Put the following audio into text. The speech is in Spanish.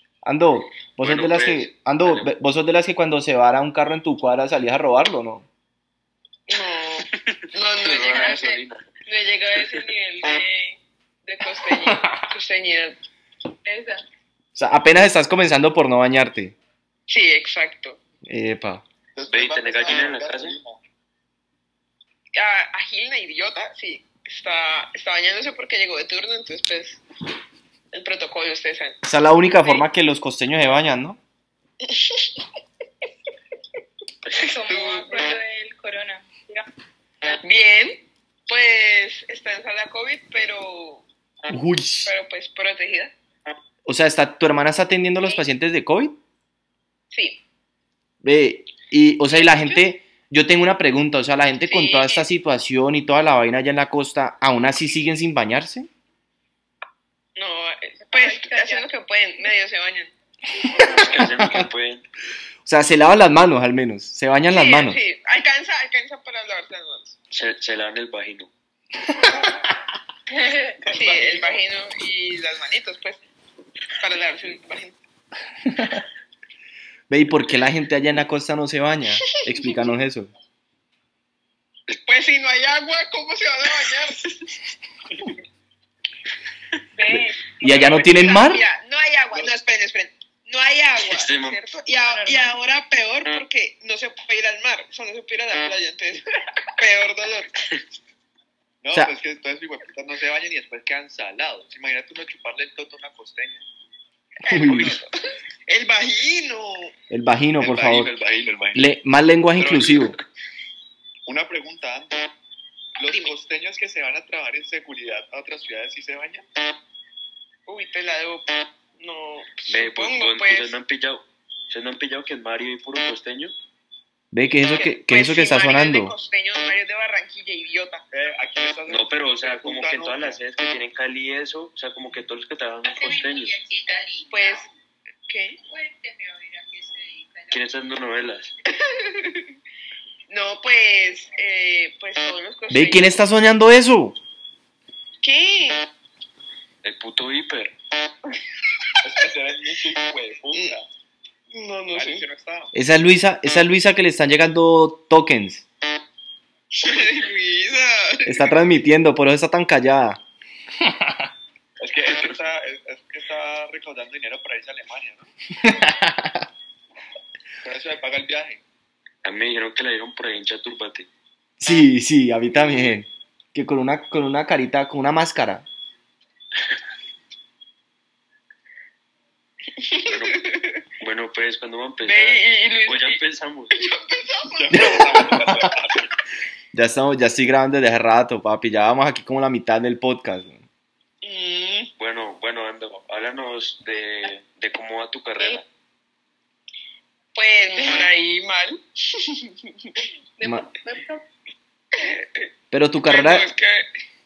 Ando, vos sos Bueno, de las pues, que Ando, dale. vos sos de las que cuando se vara un carro en tu cuadra salías a robarlo, ¿no? No, no, no he Pero llegado era a ese, gasolina. no he llegado a ese nivel de, de costeñidad. costeñidad. Esa. O sea, apenas estás comenzando por no bañarte. Sí, exacto. Epa. Ve, ¿y tenés gallina en la casa? A, a Gilna, Ah, idiota, sí. Está, está bañándose porque llegó de turno, entonces, pues, el protocolo, ustedes saben. Esa es la única forma que los costeños se bañan, ¿no? Como acuerdo del corona. Mira, ah. Bien, pues, está en sala COVID, pero, Uy. pero pues, protegida. O sea, está, tu hermana está atendiendo a los Sí. pacientes de COVID. Sí. Ve, y, o sea, y la gente, yo tengo una pregunta, o sea, la gente con Sí. toda esta situación y toda la vaina allá en la costa, ¿aún así siguen sin bañarse? No, eh, pues, hacen lo que pueden, medio se bañan. que hacen lo que pueden. O sea, se lavan las manos al menos, se bañan las Sí, manos. Sí, alcanza, alcanza para lavarse las manos. Se, se lavan el vagino. Sí, el vagino y las manitos, pues, para lavarse el vagino. Ve, ¿y por qué la gente allá en la costa no se baña? Explícanos eso. Pues si no hay agua, ¿cómo se van a bañar? ve, ¿Y allá no tienen mar? Mira, no hay agua, no, esperen, esperen. No hay agua, Este man- ¿cierto? Y, a- y ahora peor porque no se puede ir al mar, o sea, no se puede ir a la playa, entonces, peor dolor. No, O sea- pues que entonces mis hueputas no se bañan y después quedan salados. Imagínate uno chuparle el toto a una costeña. Uy, El vagino. el vagino, El por vagino, favor. El vagino, el vagino. Le- más lenguaje Pero- inclusivo. Una pregunta, Ando. ¿Los Dime. costeños que se van a trabajar en seguridad a otras ciudades sí se bañan? Uy, te la debo. No, Ve, pues, supongo, vos- pues. Ah. ¿ustedes no han pillado? ¿Ustedes no han pillado que en Mario hay puro costeño? Ve, ¿qué es eso que, qué es eso que Pues sí, está Mario es de sonando? costeño, Mario es de Barranquilla, idiota. Eh, aquí estás No, pero, o sea, como que Puta, no. todas las sedes que tienen Cali y eso, o sea, como que todos los que trabajan son hace costeños. mi muñequita linda. Pues, ¿qué? Pues, te veo, mira, que se dedica a la- ¿Quién está haciendo novelas? No, pues, eh, pues todos los costeños. Ve, ¿quién está soñando eso? ¿Qué? El puto hiper. Es que se ve es muy hueputa. No, no Alex, sé. yo no estaba. Esa es Luisa, esa es Luisa que le están llegando tokens. Luisa. Está transmitiendo, por eso está tan callada. Es que, es que está, es, es que está recaudando dinero para irse a Alemania, ¿no? Por eso le paga el viaje. A mí me dijeron que la dieron por ahí en Chaturbate. Sí, sí, a mí también. Que con una, con una carita, con una máscara. Bueno, bueno, pues, cuando va a empezar? Ve, y, y Luis. Pues ya y- empezamos. Ya estamos, ya estoy grabando desde hace rato, papi. Ya vamos aquí como la mitad del podcast. güey. Mm, Bueno, bueno, Ando, háblanos de, de cómo va tu Eh. carrera. pues por ahí mal. Ma- Pero tu carrera, Pero es que-